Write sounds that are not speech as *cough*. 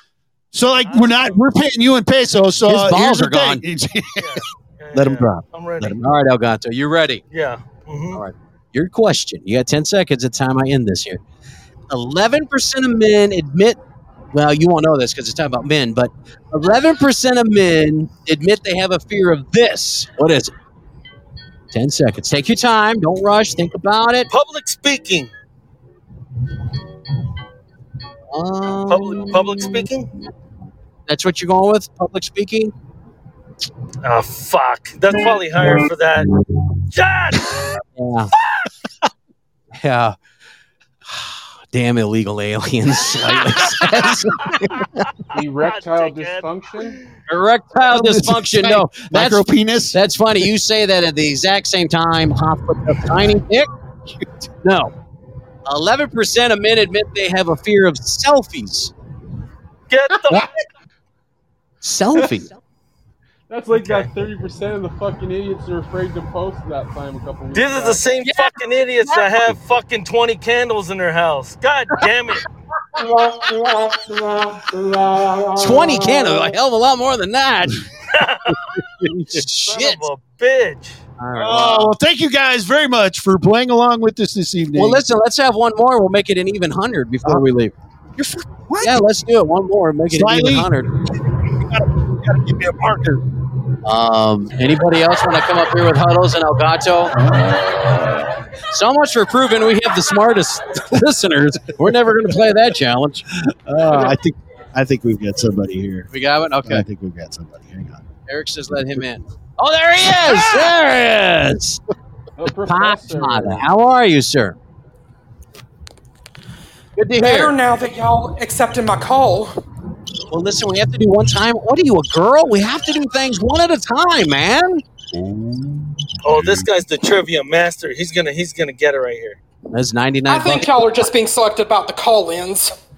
So like we're not we're paying you in pesos. So His uh, balls here's the are gone. thing. Let him drop. I'm ready. Let him- All right, Elgato, you ready? Yeah. Mhm. All right. Your question. You got 10 seconds at the time I end this here. 11% of men admit, well, you won't know this because it's talking about men, but 11% of men admit they have a fear of this. What is it? 10 seconds. Take your time. Don't rush. Think about it. Public speaking. public public speaking? Um, That's what you're going with? Public speaking? Oh fuck. That's probably higher for that. Shut Yeah. *laughs* yeah. *sighs* Damn illegal aliens. *laughs* Slightly says. Erectile dysfunction? Erectile *laughs* dysfunction. No, that's Micro penis. That's funny. You say that at the exact same time. Hop with a tiny dick. No, eleven percent of men admit they have a fear of selfies. Get *laughs* the *laughs* Selfie. That's like that 30% of the fucking idiots are afraid to post that time a couple weeks These are the back. same fucking idiots that have fucking 20 candles in their house. God damn it. 20 candles, a hell of a lot more than that. Son of a bitch. Oh, well, thank you guys very much for playing along with us this evening. Well, listen, let's have one more. We'll make it an even 100 before we leave. You're what? Yeah, let's do it. One more. Make it Slightly. an even 100. gotta give me a marker. Um, anybody else want to come up here with Huddles and Elgato? So much for proving we have the smartest *laughs* listeners. We're never going to play that challenge. Uh, I think I think we've got somebody here. We got it? Okay. I think we've got somebody. Hang on. Eric says let him in. Oh, there he is. There he is. The professor. Podfather, how are you, sir? Good to Better hear. now that y'all accepted my call. Well, listen, we have to do one time. What are you, a girl? We have to do things one at a time, man. Oh, this guy's the trivia master. He's gonna he's gonna get it right here. That's 99 I think bucks. y'all are just being selected about the call-ins, Oh.